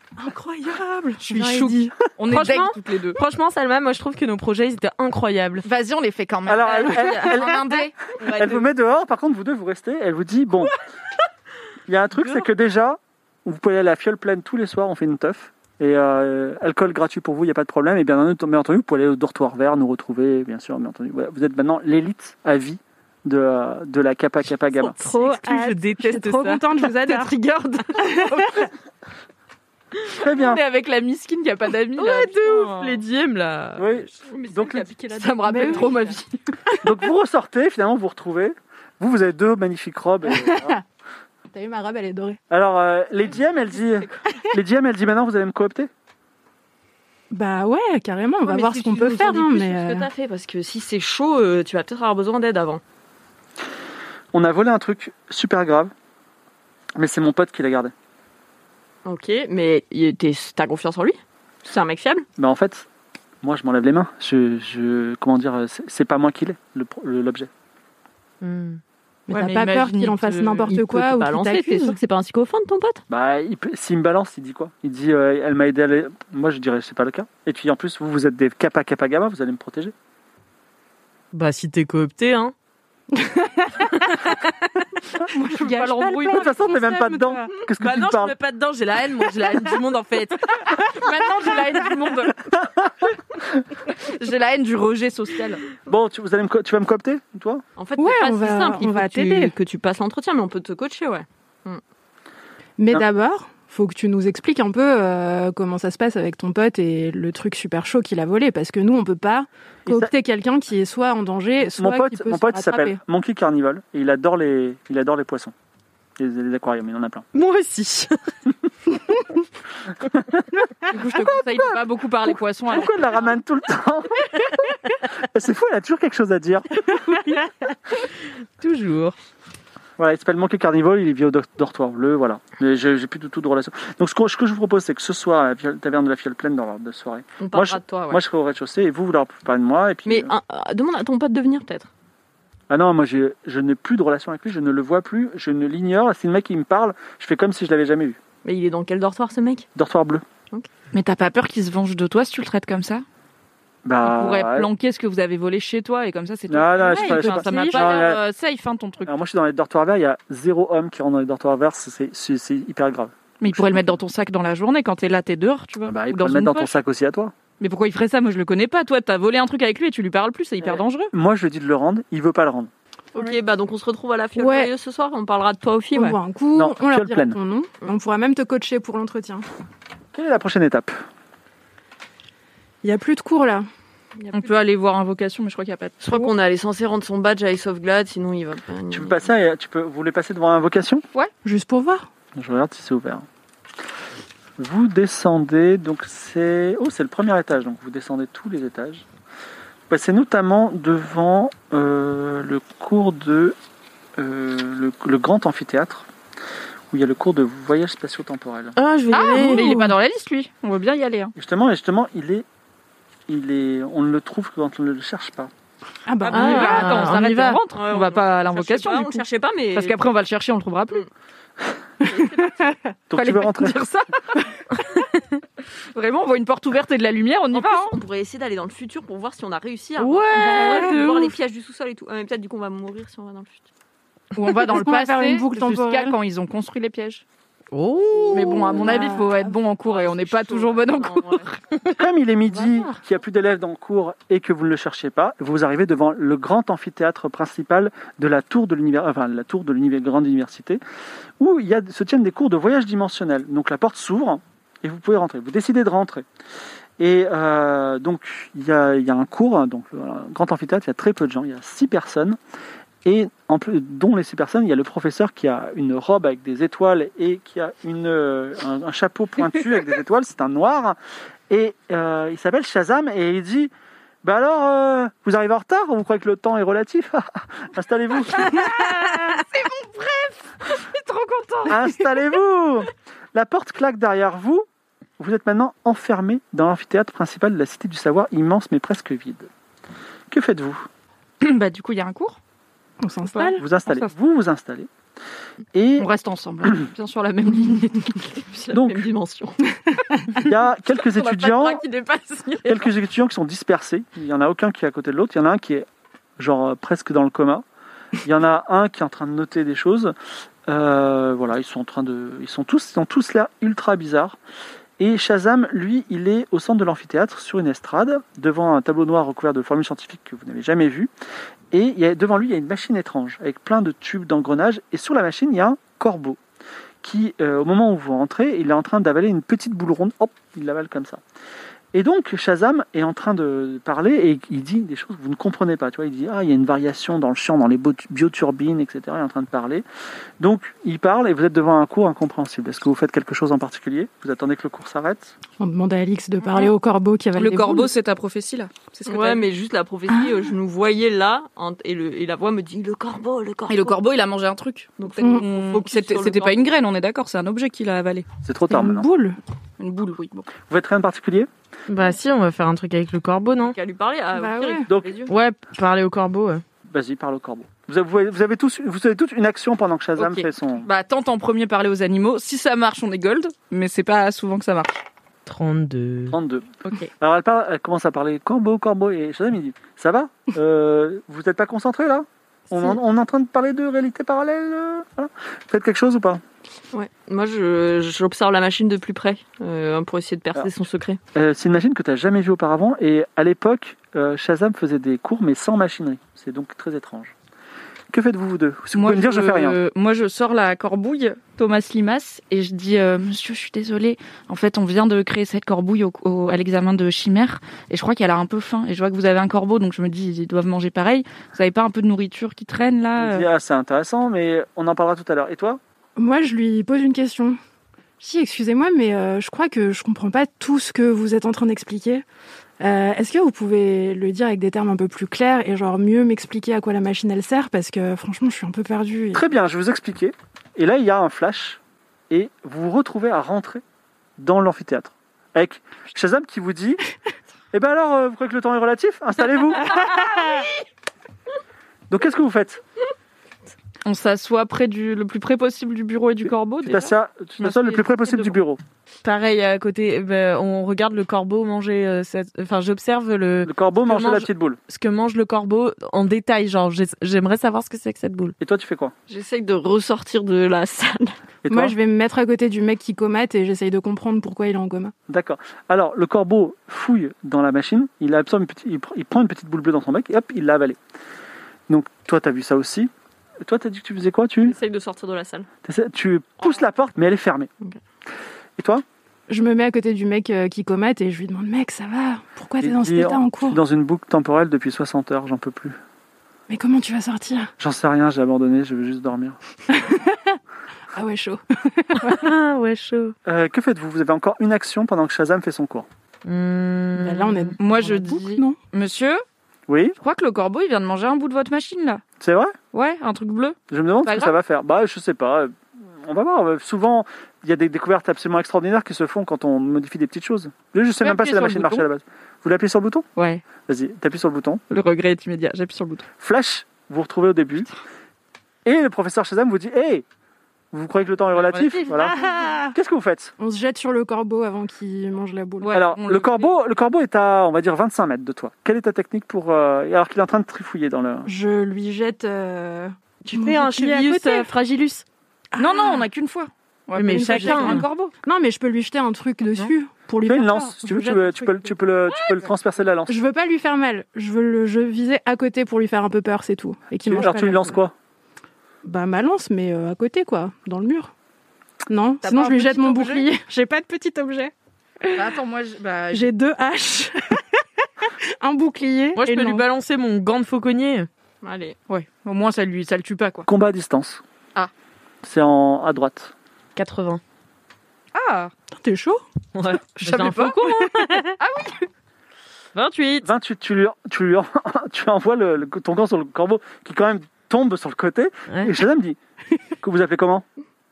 Incroyable. Je suis chou. On est Franchement- deg toutes les deux. Franchement, Salma, moi je trouve que nos projets ils étaient incroyables. Vas-y, on les fait quand même. Alors, elle- elle- elle- en indé. Elle vous met dehors, par contre, vous deux, vous restez. Elle vous dit Bon, il y a un truc, c'est que déjà, vous pouvez aller à la fiole pleine tous les soirs, on fait une teuf. Et euh, alcool gratuit pour vous, il n'y a pas de problème. Et bien entendu, bien entendu, vous pouvez aller au dortoir vert, nous retrouver, bien sûr, bien entendu. Voilà, vous êtes maintenant l'élite à vie de, euh, de la Kappa Kappa Gamma. Trop ah, hâte. Je Je suis déteste trop ça. contente, je vous adore. triggered. Très bien. On est avec la miskine qui a pas d'amis. là, Ouais, de putain. ouf, les diem là. Oui. Donc, Donc, ça me rappelle Mais trop oui. ma vie. Donc vous ressortez, finalement, vous vous retrouvez. Vous, vous avez deux magnifiques robes. et voilà. T'as vu, ma robe, elle est dorée. Alors, euh, les DM, elle dit, les DM, elle dit maintenant, vous allez me coopter Bah ouais, carrément, on va Ouais, mais voir si ce qu'on tu peut nous en faire. dis hein, plus sur mais... ce que t'as fait, parce que si c'est chaud, euh, tu vas peut-être avoir besoin d'aide avant. On a volé un truc super grave, mais c'est mon pote qui l'a gardé. Ok, mais il- t'es- t'as confiance en lui C'est un mec fiable Mais Bah, en fait, moi, je m'enlève les mains. Je, je- comment dire, euh, c'est- c'est pas moi qui l'ai, le pro- le- l'objet. Hmm. Mais Ouais, t'as mais pas peur imagine, qu'il en il fasse te- Il n'importe peut te quoi ou balancer, qu'il T'es t'accuse. sûr que c'est pas un psychophone ton pote Bah, il peut- s'il me balance, il dit quoi Il dit, euh, elle m'a aidé à aller- Moi, je dirais, c'est pas le cas. Et puis, en plus, vous, vous êtes des kappa kappa gamma, vous allez me protéger. Bah si t'es coopté, hein. Moi, je gâche pas pas l'embrouille. le De plan toute façon, t'es avec même mon pas stem, dedans. toi. Qu'est-ce que Bah tu me non, je me parles mets pas dedans, j'ai la haine, moi, j'ai la haine du monde en fait. Maintenant, j'ai la haine du monde. j'ai la haine du rejet social. Bon, tu, vous allez me co- tu vas me coopter, toi En fait, Ouais, c'est pas on si va- simple. Il on faut va que tu- t'aider. que tu passes l'entretien, mais on peut te coacher, ouais. Mais Non. d'abord, faut que tu nous expliques un peu euh, comment ça se passe avec ton pote et le truc super chaud qu'il a volé, parce que nous, on peut pas Et ça- coopter quelqu'un qui est soit en danger, soit Mon qui pote, peut mon se pote il rattraper. s'appelle Monkey Carnival et il adore les, il adore les poissons. Les, les aquariums, il en a plein. Moi aussi. Du coup, je te conseille de pas beaucoup parler poisson. alors. Pourquoi elle la ramène tout le temps C'est fou, elle a toujours quelque chose à dire. Toujours. Voilà, il s'appelle Monkey Carnival, il vit au do- dortoir bleu, voilà. Mais je- j'ai plus du tout de relation. Donc ce que, ce que je vous propose, c'est que ce soir, à la fiole- taverne de la Fiole Pleine, dans l'ordre de soirée, On parlera je- de toi. ouais. moi je serai au rez-de-chaussée et vous, vous leur parlez de moi. Et puis, Mais euh, un- euh, demande à ton pote de venir, peut-être. Ah non, moi j'ai- je n'ai plus de relation avec lui, je ne le vois plus, je ne l'ignore. Si le mec il me parle, je fais comme si je l'avais jamais vu. Mais il est dans quel dortoir, ce mec Dortoir bleu. Mais t'as pas peur qu'il se venge de toi si tu le traites comme ça Bah, pourrait ouais. planquer ce que vous avez volé chez toi et comme ça c'est tout. Non, non, je Ouais, sais pas, je sais enfin, pas. ça m'a Non, pas là- l'air euh, safe hein, ton truc. Alors moi je suis dans les dortoirs verts, il y a zéro homme qui rentre dans les dortoirs verts, c'est c'est- c'est hyper grave. Mais il pourrait le mettre dans ton sac dans la journée quand t'es là, t'es dehors, tu vois. Bah, il ou peut dans le mettre une dans ton poche. sac aussi à toi. Mais pourquoi il ferait ça Moi je le connais pas. Toi t'as volé un truc avec lui et tu lui parles plus, c'est hyper Ouais. dangereux. Moi je lui dis de le rendre, il veut pas le rendre. Ok, bah donc on se retrouve à la fiole Ouais. Furieuse ce soir, on parlera de toi aux filles, On ouais. voit un coup, Non, on leur fiole dira pleine. ton nom, on pourra même te coacher pour l'entretien. Quelle est la prochaine étape Il y a plus de cours là. On peut aller voir Invocation, mais je crois qu'il y a pas de. Je crois qu'on est censé rendre son badge à Ace of Glad, sinon il va pas. Euh. Tu peux passer, à- tu peux, vous voulez passer devant Invocation Juste pour voir. Je regarde si c'est ouvert. Vous descendez, donc c'est. Oh, c'est le premier étage, donc vous descendez tous les étages. Vous passez notamment devant euh, le cours de. euh, le, le grand amphithéâtre, où il y a le cours de voyage spatio-temporel. Ah, je vais y Ah, aller. mais il est pas dans la liste lui. On veut bien y aller. hein. Et Justement, et justement, il est, il est, on ne le trouve que quand on ne le cherche pas. Ah bah, Ah, on y va, attends, on on s'arrête y et va. on rentre. Ouais, on on- va pas à L'invocation, l'invocation du on coup. le cherchait pas, mais. Parce qu'après on va le chercher, on le trouvera plus. Donc tu veux pas rentrer dire ça. Vraiment, on voit une porte ouverte et de la lumière, on y En va. plus, hein. on pourrait essayer d'aller dans le futur pour voir si on a réussi à Ouais, de voir ouf. les pièges du sous-sol et tout. Ah, mais peut-être du coup on va mourir si on va dans le futur. Ou on va dans Est-ce le qu'on va passé faire une boucle jusqu'à temporelle quand ils ont construit les pièges. Oh. Mais bon, hein. à mon Ah. avis, faut être bon en cours ah, et on n'est pas toujours bon en cours. Comme il est midi, voir. qu'il n'y a plus d'élèves dans le cours et que vous ne le cherchez pas, vous arrivez devant le grand amphithéâtre principal de la tour de l'univers, enfin la tour de l'univers grande université, où il y a, se tiennent des cours de voyage dimensionnel. Donc la porte s'ouvre et vous pouvez rentrer. Vous décidez de rentrer. Et euh, donc il y, a, il y a un cours, donc le grand amphithéâtre, il y a très peu de gens, il y a six personnes. Et en plus, dont les six personnes, il y a le professeur qui a une robe avec des étoiles et qui a une, euh, un, un chapeau pointu avec des étoiles, c'est un noir. Et euh, il s'appelle Shazam et il dit Bah alors, euh, vous arrivez en retard Vous croyez que le temps est relatif Installez-vous trop content. Installez-vous La porte claque derrière vous. Vous êtes maintenant enfermé dans l'amphithéâtre principal de la Cité du Savoir, immense mais presque vide. Que faites-vous bah du coup, il y a un cours. on s'installe. Vous installez. Vous vous installez. Et On reste ensemble, hein. bien sûr la même ligne. la Donc, même dimension. il y a quelques On a pas de étudiants train qui dépasse. quelques étudiants qui sont dispersés. Il n'y en a aucun qui est à côté de l'autre. Il y en a un qui est genre euh, presque dans le coma. Il y en a un qui est en train de noter des choses. Euh, voilà, ils sont en train de, ils sont tous, ils sont tous là ultra bizarres. Et Shazam, lui, il est au centre de l'amphithéâtre sur une estrade devant un tableau noir recouvert de formules scientifiques que vous n'avez jamais vues. Et il y a, devant lui, il y a une machine étrange avec plein de tubes d'engrenages. Et sur la machine, il y a un corbeau qui, euh, au moment où vous rentrez, il est en train d'avaler une petite boule ronde. Hop, il l'avale comme ça. Et donc, Shazam est en train de parler et il dit des choses que vous ne comprenez pas. Tu vois, il dit Ah, il y a une variation dans le champ, dans les bio- bioturbines, etc. Il est en train de parler. Donc, il parle et vous êtes devant un cours incompréhensible. Est-ce que vous faites quelque chose en particulier Vous attendez que le cours s'arrête On demande à Alix de parler au corbeau qui avait Le les corbeau, boules. c'est ta prophétie, là. C'est ce que t'as Ouais, dit. mais juste la prophétie, euh, je nous voyais là, hein, et, le, et la voix me dit le corbeau, le corbeau. Et le corbeau, il a mangé un truc. Donc, peut-être Mm. qu'on- Focus c'était sur le c'était pas corbeau. une graine, on est d'accord, c'est un objet qu'il a avalé. C'est trop C'est tard une maintenant. boule. Une boule, oui. Bon. Vous faites rien de particulier Bah si, on va faire un truc avec le corbeau, non Qu'à lui parler. Ah, Bah ok, ouais. les Donc- yeux. Ouais, parler au corbeau. ouais. Vas-y, parle au corbeau. Vous avez, vous avez tous, vous avez toutes une action pendant que Shazam Ok. fait son. Bah, tente en premier parler aux animaux. Si ça marche, on est gold, mais c'est pas souvent que ça marche. 32. 32. Ok. Alors elle, parle- elle commence à parler corbeau, corbeau, et Shazam il dit Ça va Euh, Vous n'êtes pas concentré là on, en- on est en train de parler de réalité parallèle euh, voilà. Faites quelque chose ou pas Ouais. Moi, je- j'observe la machine de plus près euh, pour essayer de percer Ah. son secret. Euh, C'est une machine que tu n'as jamais vue auparavant, et à l'époque, euh, Shazam faisait des cours mais sans machinerie. C'est donc très étrange. Que faites-vous vous deux Si vous pouvez me dire, je fais rien. euh, moi, je sors la corbouille, Thomas Limas, et je dis euh, Monsieur, je suis désolée. En fait, on vient de créer cette corbouille au, au- à l'examen de chimère, et je crois qu'elle a un peu faim. Et je vois que vous avez un corbeau, donc je me dis ils doivent manger pareil. Vous avez pas un peu de nourriture qui traîne là Il euh dit, Ah, c'est intéressant, mais on en parlera tout à l'heure. Et toi Moi, je lui pose une question. Je dis, excusez-moi, mais euh, je crois que je comprends pas tout ce que vous êtes en train d'expliquer. Euh, Est-ce que vous pouvez le dire avec des termes un peu plus clairs et genre mieux m'expliquer à quoi la machine elle sert Parce que franchement, je suis un peu perdue. et- Très bien, je vais vous expliquer. Et là, il y a un flash, et vous vous retrouvez à rentrer dans l'amphithéâtre. Avec Shazam qui vous dit Eh ben alors, euh, vous croyez que le temps est relatif Installez-vous Ah Donc, qu'est-ce que vous faites On s'assoit près du, le plus près possible du bureau et du corbeau. Tu déjà. t'assois tu t'assois le plus près possible du bureau. Pareil à côté, eh ben, on regarde le corbeau manger. euh, cette- Enfin, j'observe le... Le corbeau mange la mange- petite boule. ce que mange le corbeau en détail. Genre, j'ai- j'aimerais savoir ce que c'est que cette boule. Et toi, tu fais quoi J'essaye de ressortir de la salle. Et toi Moi, je vais me mettre à côté du mec qui comate et j'essaye de comprendre pourquoi il est en coma. D'accord. Alors, le corbeau fouille dans la machine, il, absorbe une petite- il, pr- il prend une petite boule bleue dans son bec, et hop, il l'a avalée. Donc, toi, t'as vu ça aussi. Et Toi, t'as dit que tu faisais quoi, tu J'essaye de sortir de la salle. T'essaies- Tu pousses la porte, mais elle est fermée. Ok. Et toi Je me mets à côté du mec euh, qui comate et je lui demande Mec, ça va Pourquoi t'es Il dans cet dit, état en Je cours suis dans une boucle temporelle depuis 60 heures, j'en peux plus. Mais comment tu vas sortir J'en sais rien, j'ai abandonné, je veux juste dormir. Ah ouais, chaud. Ah, ouais, chaud. Euh, que faites-vous Vous avez encore une action pendant que Shazam fait son cours. Hmm. Bah là, on est. Mmh. Moi, dans je la boucle, dis non Monsieur, Oui, je crois que le corbeau, il vient de manger un bout de votre machine là. c'est vrai Ouais, un truc bleu. Je me demande Pas ce que grave. ça va faire. Bah, je sais pas. euh, On va voir. Euh, Souvent, il y a des découvertes absolument extraordinaires qui se font quand on modifie des petites choses. Là, Je sais Vous même pas si appuyez la sur machine le marchait à la base. Vous l'appuyez sur le bouton Ouais. Vas-y, t'appuies sur le bouton. Le regret est immédiat. J'appuie sur le bouton. Flash, vous vous retrouvez au début. Et le professeur Shazam vous dit Hey Vous croyez que le temps est relatif Voilà. Ah, Qu'est-ce que vous faites On se jette sur le corbeau avant qu'il mange la boule. Ouais, alors, on le, corbeau, le corbeau est à, on va dire, 25 mètres de toi. Quelle est ta technique pour. euh, alors qu'il est en train de trifouiller dans le. Je lui jette. euh, Tu mon fais un bouclier à chibius côté. fragilus. Non, non, on a qu'une fois. On a Mais qu'une fois chacun. hein. un corbeau. hein. Non, mais je peux lui jeter un truc dessus pour lui Tu as faire une peur. lance. Si tu veux, Je tu, jette veux- un tu peux, truc. le- tu, peux le, tu peux le transpercer de la lance. Je veux pas lui faire mal. Je veux le, je visais à côté pour lui faire un peu peur, c'est tout. Et qu'il mange alors pas tu lui la lances boule. quoi Bah ma lance, mais euh, à côté quoi, dans le mur. Non, T'as sinon pas je un lui jette petit mon objet bouclier. J'ai pas de petit objet. Bah, attends, moi, je, bah, J'ai deux haches, un bouclier. Moi, je et peux une lui lance. balancer mon gant de fauconnier. Allez. ouais. Au moins, ça lui, ça le tue pas, quoi. Combat à distance. Ah. C'est en, à droite. 80. Ah, Putain, T'es chaud Ouais. Je J'ai savais un pas. faucon. Ah oui 28. 28, tu lui, tu lui, en- tu envoies le, le- ton gant sur le corbeau qui, quand même, tombe sur le côté. Ouais. Et Shazam dit Que vous appelez comment